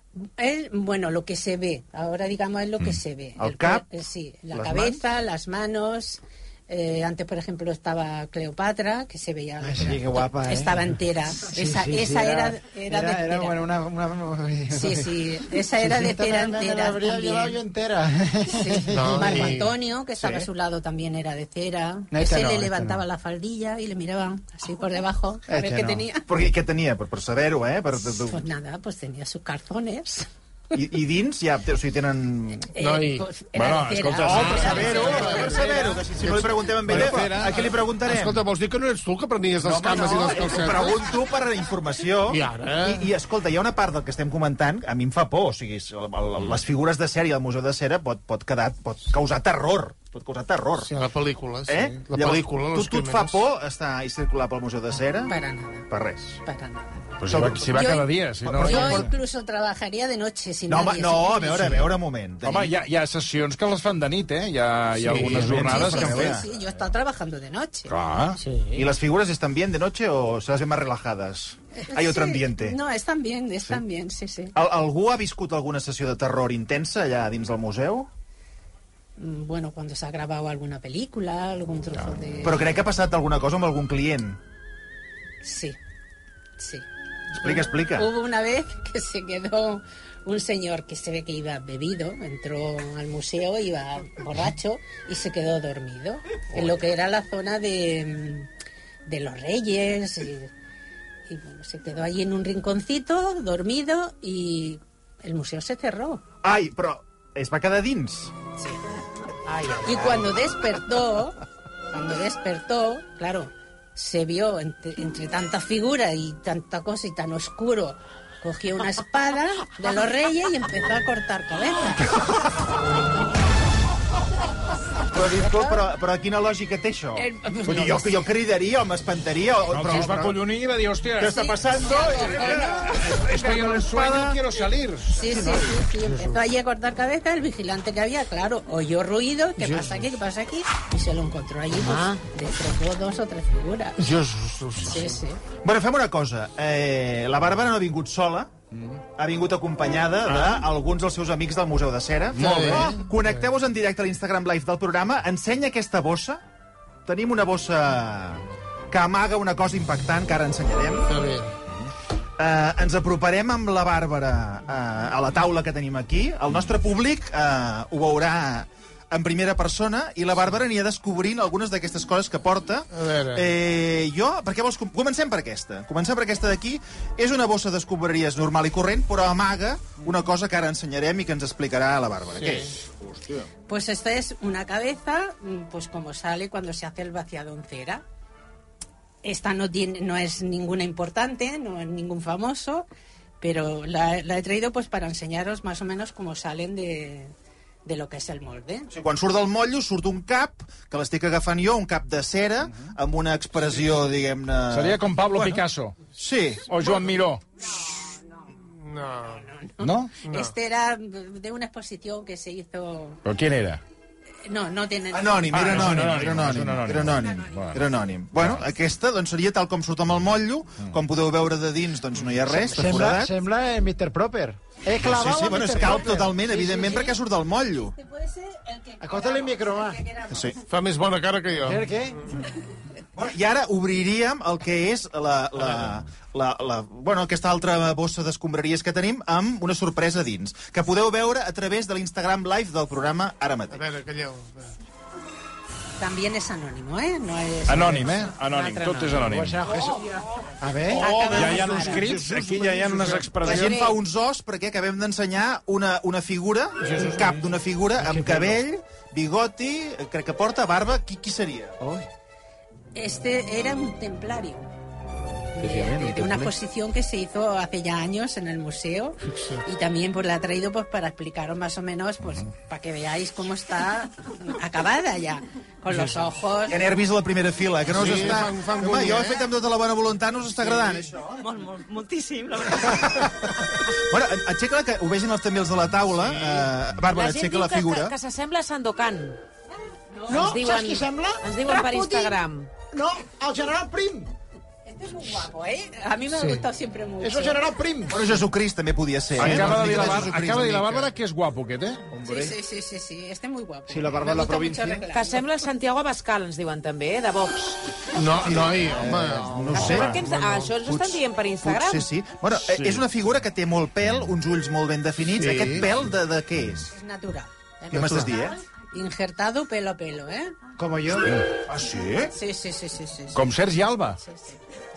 El- bueno, lo que se ve, ahora digamos es lo Mm. que se ve. Al cue- cap, eh, sí, la las cabeza, las manos. eh, antes, por ejemplo, estaba Cleopatra, que se veía. Ay, sí, qué guapa, ¿eh? Estaba entera. Sí, esa sí, sí, esa era, era, de era, cera. bueno, una, una- Sí, sí, esa era de esta cera me- me entera la habría también. llevado yo entera. Sí. No, Marco sí. Antonio, que estaba Sí. a su lado, también era de cera. No, que esta se no, le esta levantaba no. la faldilla y le miraba así por debajo a ver Esta qué no. tenía. Perquè què tenia? Per, per saber-ho, eh? Per, tu- tu- Pues nada, pues tenía sus calzones. i, I dins ja, o sigui, tenen... Oh, No, y- pues bueno, era de cera. escolta, Era sí, de per cera. Saber-ho, per saber-ho. que Si, si no li preguntem en Bueno, ella, però- a qui li preguntarem? Escolta, vols dir que no ets tu el que prenies les cames i les Ho calcetes? pregunto per informació. I ara? I, I, escolta, hi ha una part del que estem comentant, a mi em fa por, o sigui, el- el- les figures de cera i el Museu de Cera pot, pot, quedar, pot causar terror, pot causar terror. Sí, la pel·lícula, sí. eh? La Llavors, pel·lícula, tu, Los tu et fa Crímenes. por estar i circular pel Museu de Cera? Para nada, Per res. para nada. Però si va, si va Jo- cada dia. Si no, Yo no, incluso trabajaría de noche sin No, home, nadie. no, a sin- veure, a veure, un moment. Home, hi ha, hi ha sessions que les fan de nit, eh? Hi ha, hi ha Sí, algunes sí, jornades sí, que sí, han sí, fet. sí, yo he estado trabajando de noche. Ah. Clar. ¿Y las figuras están bien de noche o se las ven más relajadas? Hay otro Sí, ambiente. No, están bien, están bien, sí, sí. Al ¿Algú ha viscut alguna sessió de terror intensa allà dins del museu? Mm, Bueno, cuando se ha grabado alguna película, algún trozo de... Però crec que ha passat alguna cosa amb algun client. Sí, sí. Explica, explica. Hubo una vez que se quedó un señor que se ve que iba bebido, entró al museo, iba borracho y se quedó dormido en lo que era la zona de, mm, de los reyes. Y, y bueno, se quedó allí en un rinconcito, dormido, y el museo se cerró. Ai, però es va quedar dins. Sí. Y cuando despertó, cuando despertó, claro, se vio entre, entre tanta figura y tanta cosa y tan oscuro, cogió una espada de los reyes y empezó a cortar cabezas. Però, disculpa, però, però quina lògica té això? Eh, Vull dir, jo, jo cridaria o m'espantaria. O, No, el però, tio es va però, collonir i va dir, hòstia, què està passant? estoy en el sueño, quiero salir. Sí, sí, sí, sí, empezó allí a cortar cabezas, el vigilante que había, claro, oyó ruido, ¿qué pasa aquí? ¿Qué pasa aquí? Y se lo encontró allí, pues, destrozó dos o tres figuras. Sí, sí. Bueno, fem una cosa. Eh, la Bàrbara no ha vingut sola, Mm. ha vingut acompanyada d'alguns dels seus amics del Museu de Cera. Ah. Molt bé. Oh, Connecteu-vos en directe a l'Instagram Live del programa. Ensenya aquesta bossa. Tenim una bossa que amaga una cosa impactant que ara ensenyarem. Està bé. Eh, ens aproparem amb la Bàrbara eh, a la taula que tenim aquí. El nostre públic eh, ho veurà en primera persona i la Bàrbara anirà descobrint algunes d'aquestes coses que porta. A veure. Eh, jo, per què vols... com- Comencem per aquesta. Comencem per aquesta d'aquí. És una bossa d'escombraries normal i corrent, però amaga una cosa que ara ensenyarem i que ens explicarà la Bàrbara. Què és? Pues esta es una cabeza, mm, pues como sale cuando se hace el vaciado en cera. Esta no, tiene, no es ninguna importante, no es ningún famoso, pero la, la he traído pues para enseñaros más o menos cómo salen de, de lo que es el molde. O sigui, quan surt del motllo, surt un cap, que l'estic agafant jo, un cap de cera, amb una expressió, diguem-ne... Seria com Pablo Picasso Sí, o Joan Miró, No. no? Este era de una exposición que se hizo... Però quin era? No, no tiene... Anònim, Ah, era és un anònim, anònim, era és un anònim, anònim. era anònim, Bueno. era anònim. Bueno, aquesta doncs, seria tal com surt amb el motllo, com podeu veure de dins, doncs no hi ha res, està Sembla, foradat. sembla eh, Mr. Proper. Pues He Sí, clavado sí, a bueno, Mr. es calp Proper. totalment, evidentment, sí. perquè surt del motllo. Este puede ser el que... Acóstale el micro más. el que queramos. Sí. Fa més bona cara que jo. Per què? Bueno, I ara obriríem el que és la, la, la, la, bueno, aquesta altra bossa d'escombraries que tenim amb una sorpresa a dins, que podeu veure a través de l'Instagram Live del programa ara A mateix. veure, calleu. También es anónimo, ¿eh? No es... Anònim, eh? Un Anònim, altre tot és O anònim. sea, Pues Oh, Jesús- A ver, Oh, Acaba ja de hi ha uns parar. crits, aquí ja hi ha unes La expressions. gent fa uns os perquè acabem d'ensenyar una, una figura, un cap d'una figura, amb cabell, bigoti, eh, crec que porta barba. Qui, qui seria? Oh. Este era un templario. De, de- de una exposición que se hizo hace ya años en el museo y también pues la he traído pues para explicaros más o menos pues para que veáis cómo está acabada ya con los ojos Hi ha nervis a la primera fila, eh, que no us Sí, està... fan- fan Home, bullir, jo ho he eh? fet amb tota la bona voluntat, no us està agradant, això? Mol- mol- moltíssim, la veritat. Bueno, en- aixeca-la, que ho vegin els, també els de la taula. Eh, Bàrbara, La gent aixeca diu la que, que, figura. que s'assembla a Sandokan. No, saps qui sembla? Ens diuen per Instagram. no, el general Prim. Este es un guapo, ¿eh? A mí me ha gustado siempre mucho. És el general Prim. Bueno, Jesucrist també podia ser. eh? Acaba Una de dir mica la, Bar- Jesucrist, acaba de dir la una mica. Bàrbara que és guapo, aquest, eh? Sí, sí, sí, sí, sí, este muy guapo. Sí, la barba Me de la gusta mucho província. arreglar. Que sembla el Santiago Abascal, ens diuen també, eh, de Vox. No, noi, home, no ho A sé. veure què ens... ah, això ens ho estan dient per Instagram. Potser sí. Bueno, sí. és una figura que té molt pèl, uns ulls molt ben definits. Sí. Sí. Aquest pèl de, de què és? Es natural. Què m'estàs dient, eh? Injertado pelo a pelo, ¿eh? Com jo. Ah, ¿Eh? sí? Sí, sí, sí, sí, sí. sí. Com Sergi Alba. Sí, sí.